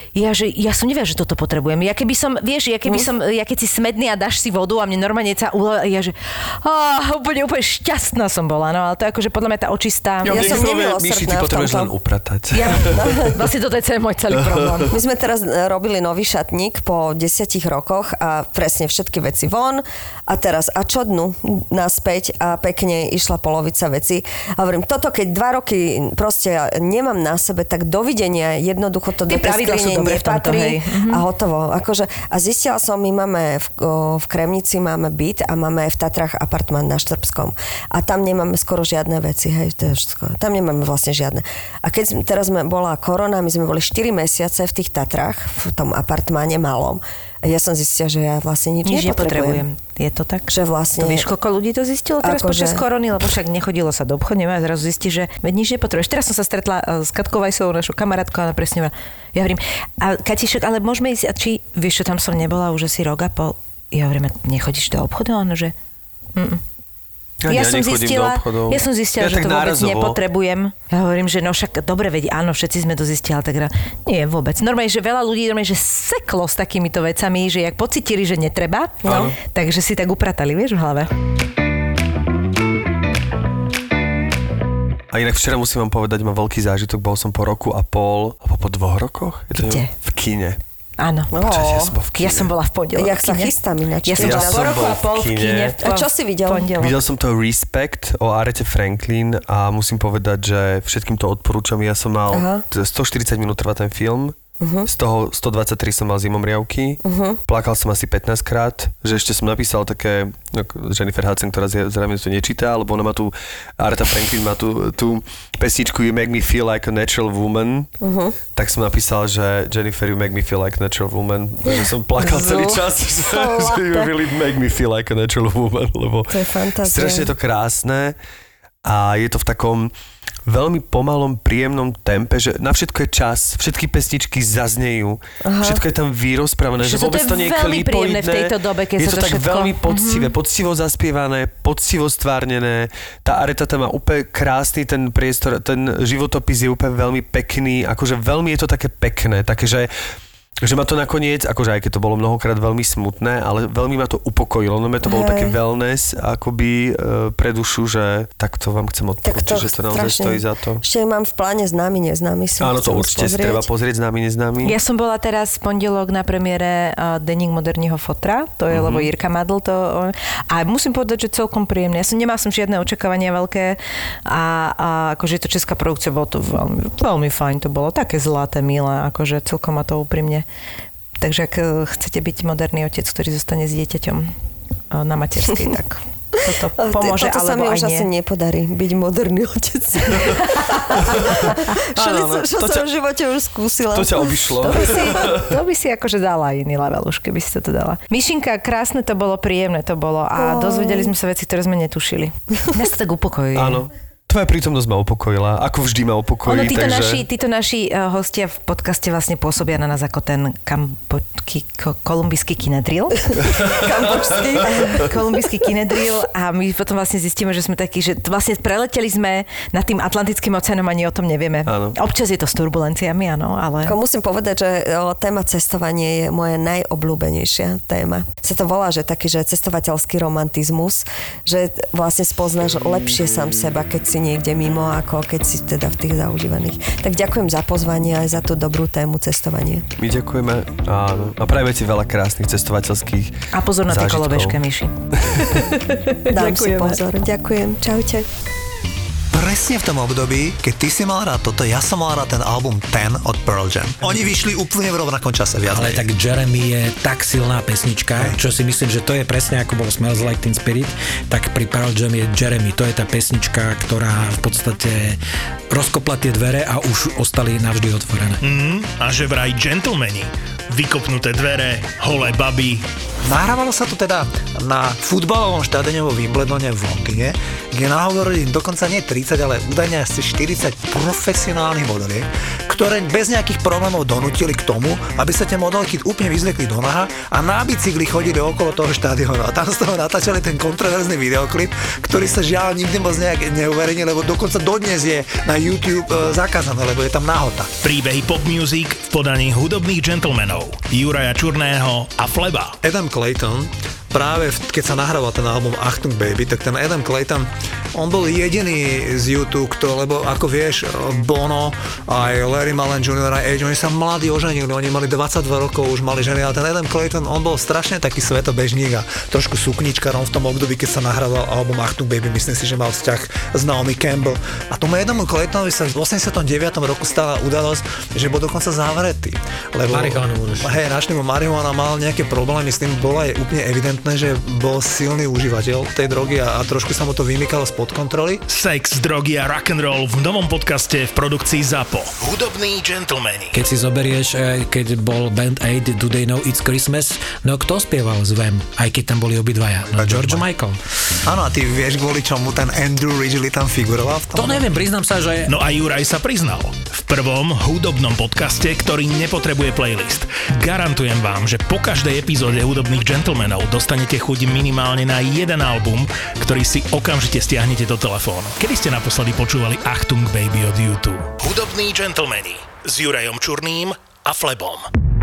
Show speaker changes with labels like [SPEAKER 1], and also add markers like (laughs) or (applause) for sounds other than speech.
[SPEAKER 1] ja, že ja som nevedela, že toto potrebujem. Ja keby som, vieš, ja keby
[SPEAKER 2] Mhm.
[SPEAKER 1] som, ja keď si smedný a dáš si vodu a mne normálne sa uľa, ja že oh, úplne, úplne šťastná som bola, no ale to je akože podľa mňa tá očistá...
[SPEAKER 2] Ja som nemilosrdná
[SPEAKER 3] ty
[SPEAKER 2] v
[SPEAKER 3] potrebuješ
[SPEAKER 2] tomto.
[SPEAKER 3] len upratať.
[SPEAKER 1] Ja, (laughs) vlastne toto je celý môj celý problém.
[SPEAKER 2] My sme teraz e, robili nový šatník po desiatich rokoch a presne všetky veci von a teraz a čo dnu naspäť a pekne išla polovica veci. A hovorím, toto keď dva roky proste ja nemám na sebe, tak dovidenia, jednoducho to
[SPEAKER 1] Tie
[SPEAKER 2] do tej skrine nepatrí
[SPEAKER 1] hej. Mhm.
[SPEAKER 2] a hotovo. Akože, a zistila som, my máme v, o, v Kremnici máme byt a máme aj v Tatrách apartmán na Štrbskom. A tam nemáme skoro žiadne veci, hej, to je všetko. Tam nemáme vlastne žiadne. A keď teraz sme, bola korona, my sme boli 4 mesiace v tých Tatrách, v tom apartmáne malom. Ja som zistila, že ja vlastne nič,
[SPEAKER 1] Nič
[SPEAKER 2] nepotrebujem.
[SPEAKER 1] nepotrebujem. Je to tak?
[SPEAKER 2] Že vlastne...
[SPEAKER 1] To vieš, koľko ľudí to zistilo teraz
[SPEAKER 2] Akože-
[SPEAKER 1] počas korony, lebo však nechodilo sa do obchodu, a zrazu zistí, že veď nič nepotrebuješ. Teraz som sa stretla e, s Katkou Vajsovou, našou kamarátkou, ona presne hovorila, ja hovorím, a Katišek, ale môžeme ísť, a či, vieš čo, tam som nebola už asi rok a pol. Ja hovorím, nechodíš do obchodu? A že mm, ja, som
[SPEAKER 3] nechodím
[SPEAKER 1] zistila, ja som zistila,
[SPEAKER 3] Ja
[SPEAKER 1] že to vôbec
[SPEAKER 3] nárazovo.
[SPEAKER 1] nepotrebujem. Ja hovorím, že no však dobre, veď áno, všetci sme to zistili, ale tak nie vôbec. Normálne, že veľa ľudí normálne, že seklo s takýmito vecami, že jak pocitili, že netreba, no, takže si tak upratali, vieš, v hlave.
[SPEAKER 3] A inak včera musím vám povedať, mám veľký zážitok, bol som po roku a pol, alebo po dvoch rokoch? Je to
[SPEAKER 1] Kde?
[SPEAKER 3] V kine.
[SPEAKER 1] Áno.
[SPEAKER 3] Počkajte, ja som bol v kine.
[SPEAKER 1] Ja som bola v pondelok.
[SPEAKER 2] Jak
[SPEAKER 1] v
[SPEAKER 2] sa chystám ináč.
[SPEAKER 1] Ja som
[SPEAKER 3] Ja
[SPEAKER 1] bola
[SPEAKER 3] som
[SPEAKER 1] po roku a pol
[SPEAKER 3] v
[SPEAKER 1] v
[SPEAKER 3] kine.
[SPEAKER 1] kine.
[SPEAKER 2] A čo si videl?
[SPEAKER 1] Pondelok.
[SPEAKER 3] Videl som to Respect o Arete Franklin a musím povedať, že všetkým to odporúčam. Ja som mal,
[SPEAKER 2] Aha.
[SPEAKER 3] t- 140 minút trvá ten film Uh-huh. Z toho 123 som mal zimomriavky. Uh-huh. Plakal som asi 15 krát, že ešte som napísal také, ako Jennifer Hudson, ktorá zrejme to nečíta, alebo ona má tu, Aretha Franklin má tu, tú pesničku You Make Me Feel Like a Natural Woman. Uh-huh. Tak som napísal, že Jennifer, you make me feel like a natural woman. Že som plakal celý čas, (laughs) že, že you really make me feel like a natural woman, lebo
[SPEAKER 2] To je fantázia.
[SPEAKER 3] strašne to krásne a je to v takom veľmi pomalom, príjemnom tempe, že na všetko je čas, všetky pesničky zaznejú, Aha. všetko je tam vyrozprávané,
[SPEAKER 1] Že
[SPEAKER 3] že vôbec
[SPEAKER 1] je
[SPEAKER 3] to nie je
[SPEAKER 1] príjemné v
[SPEAKER 3] klipoidné.
[SPEAKER 1] tejto dobe, keď
[SPEAKER 3] je to
[SPEAKER 1] to
[SPEAKER 3] tak
[SPEAKER 1] všetko-
[SPEAKER 3] veľmi poctivé,
[SPEAKER 1] Mhm.
[SPEAKER 3] poctivo zaspievané, poctivo stvárnené. Tá areta tam má úplne krásny ten priestor, ten životopis je úplne veľmi pekný, akože veľmi je to také pekné, také, že ma to nakoniec, akože aj keď to bolo mnohokrát veľmi smutné, ale veľmi ma to upokojilo. No to bolo
[SPEAKER 2] Hej.
[SPEAKER 3] také wellness akoby e, pre dušu, že takto vám chcem
[SPEAKER 2] Tak
[SPEAKER 3] odporučiť,
[SPEAKER 2] to
[SPEAKER 3] že to naozaj
[SPEAKER 2] strašne.
[SPEAKER 3] stojí za to.
[SPEAKER 2] Ešte mám v pláne známy, neznámy si.
[SPEAKER 3] Áno, to určite si
[SPEAKER 2] pozrieť.
[SPEAKER 3] treba pozrieť známy, neznámy.
[SPEAKER 1] Ja som bola teraz v pondelok na premiére uh, Denník moderního fotra, to je, uh-huh. lebo Jirka Madl to... A musím povedať, že celkom príjemne. Ja som nemala som žiadne očakávania veľké a, a akože je to česká produkcia, bolo to veľmi, veľmi fajn, to bolo také zlaté, milé, akože celkom ma to úprimne. Takže ak eh, chcete byť moderný otec, ktorý zostane s dieťaťom eh, na materskej, (laughs) tak toto
[SPEAKER 2] Ale
[SPEAKER 1] pomôže,
[SPEAKER 2] toto sa mi už
[SPEAKER 1] aj
[SPEAKER 2] asi
[SPEAKER 1] nie.
[SPEAKER 2] nepodarí, byť moderný otec. (laughs)
[SPEAKER 3] Áno,
[SPEAKER 2] čo
[SPEAKER 3] to
[SPEAKER 2] som
[SPEAKER 3] ťa-
[SPEAKER 2] v živote už skúsila.
[SPEAKER 3] To ťa obišlo.
[SPEAKER 1] To by, si, (laughs) to by si akože dala iný level už, keby si toto dala. Myšinka, krásne to bolo, príjemné to bolo a dozvedeli sme sa veci, ktoré sme netušili. Nás to tak upokojí.
[SPEAKER 3] Áno. Tvoja prítomnosť ma upokojila, ako vždy ma upokojí,
[SPEAKER 1] Ono, títo,
[SPEAKER 3] takže...
[SPEAKER 1] naši, títo naši uh, hostia v podcaste vlastne pôsobia na nás ako ten kambo, ki, ko, kolumbijský kinedril. (laughs)
[SPEAKER 2] Kambočský.
[SPEAKER 1] kolumbijský kinedril a my potom vlastne zistíme, že sme takí, že vlastne preleteli sme nad tým Atlantickým oceánom ani o tom nevieme.
[SPEAKER 3] Áno.
[SPEAKER 1] Občas je to s turbulenciami, áno, ale...
[SPEAKER 2] Ako musím povedať, že o, téma cestovanie je moja najobľúbenejšia téma. Sa to volá, že taký, že cestovateľský romantizmus, že vlastne spoznáš lepšie sám seba, keď si niekde mimo, ako keď si teda v tých zaužívaných. Tak ďakujem za pozvanie aj za tú dobrú tému cestovanie.
[SPEAKER 3] My ďakujeme áno. a prajeme ti veľa krásnych cestovateľských
[SPEAKER 1] A pozor na tie kolobežke, Myši. (laughs)
[SPEAKER 2] Dám si
[SPEAKER 1] Ďakujeme.
[SPEAKER 2] pozor. Ďakujem. Čaute.
[SPEAKER 4] Presne v tom období, keď ty si mal rád toto, ja som mal rád ten album Ten od Pearl Jam. Oni vyšli úplne v rovnakom čase viac
[SPEAKER 5] Ale
[SPEAKER 4] menej.
[SPEAKER 5] tak Jeremy je tak silná pesnička, čo si myslím, že to je presne ako bol Smells Like Teen Spirit, tak pri Pearl Jam je Jeremy. To je tá pesnička, ktorá v podstate rozkopla tie dvere a už ostali navždy otvorené.
[SPEAKER 6] Mm, a že vraj gentlemani. Vykopnuté dvere, holé baby.
[SPEAKER 4] Nahrávalo sa to teda na futbalovom štadióne vo Wimbledone v Londýne, kde nahovorili dokonca nie 30, ale údajne asi 40 profesionálnych modeliek, ktoré bez nejakých problémov donútili k tomu, aby sa tie modelky úplne vyzvekli do naha a na bicykli chodili okolo toho štadiónu. A tam z toho natáčali ten kontroverzný videoklip, ktorý sa žiaľ nikdy moc nejak neuverejnil, lebo dokonca dodnes je na YouTube e, zakázané, lebo je tam nahota.
[SPEAKER 6] Príbehy pop music v podaní hudobných gentlemanov. Juraja Čurného a Fleba.
[SPEAKER 4] Adam Clayton, práve v- keď sa nahrával ten album Achtung Baby, tak ten Adam Clayton, on bol jediný z YouTube, kto, lebo ako vieš, Bono, aj Larry Mullen Jr. aj Age, oni sa mladí oženili, oni mali 22 rokov, už mali ženy, ale ten Adam Clayton, on bol strašne taký svetobežník a trošku sukničkarom v tom období, keď sa nahrával album Achtung Baby, myslím si, že mal vzťah s Naomi Campbell. A tomu jednomu Claytonovi sa v 89. roku stala udalosť, že bol dokonca zavretý. Lebo,
[SPEAKER 5] došlo.
[SPEAKER 4] Hej, našli mu marihuana, mal nejaké problémy s tým, bolo aj úplne evidentné, že bol silný užívateľ tej drogy a, a trošku sa mu to vymykalo spod kontroly.
[SPEAKER 6] Sex, drogy a rock'n'roll v novom podcaste v produkcii ZAPO. Hudobní gentlemani.
[SPEAKER 5] Keď si zoberieš, eh, keď bol Band Aid Do They Know It's Christmas, no kto spieval z Vem, aj keď tam boli obidvaja? No George Michael.
[SPEAKER 4] Áno, a ty vieš, kvôli čomu ten Andrew Ridgely tam figuroval v tom?
[SPEAKER 5] To neviem, priznám sa, že
[SPEAKER 6] No a Juraj sa priznal. V prvom hudobnom podcaste, ktorý nepotrebuje playlist. Garantujem vám, že po každej epizóde hudobných gentlemanov dostanete chuť minimálne na jeden album, ktorý si okamžite stiahnete do telefónu. Kedy ste naposledy počúvali Achtung Baby od YouTube? Hudobní gentlemani s Jurajom Čurným a Flebom.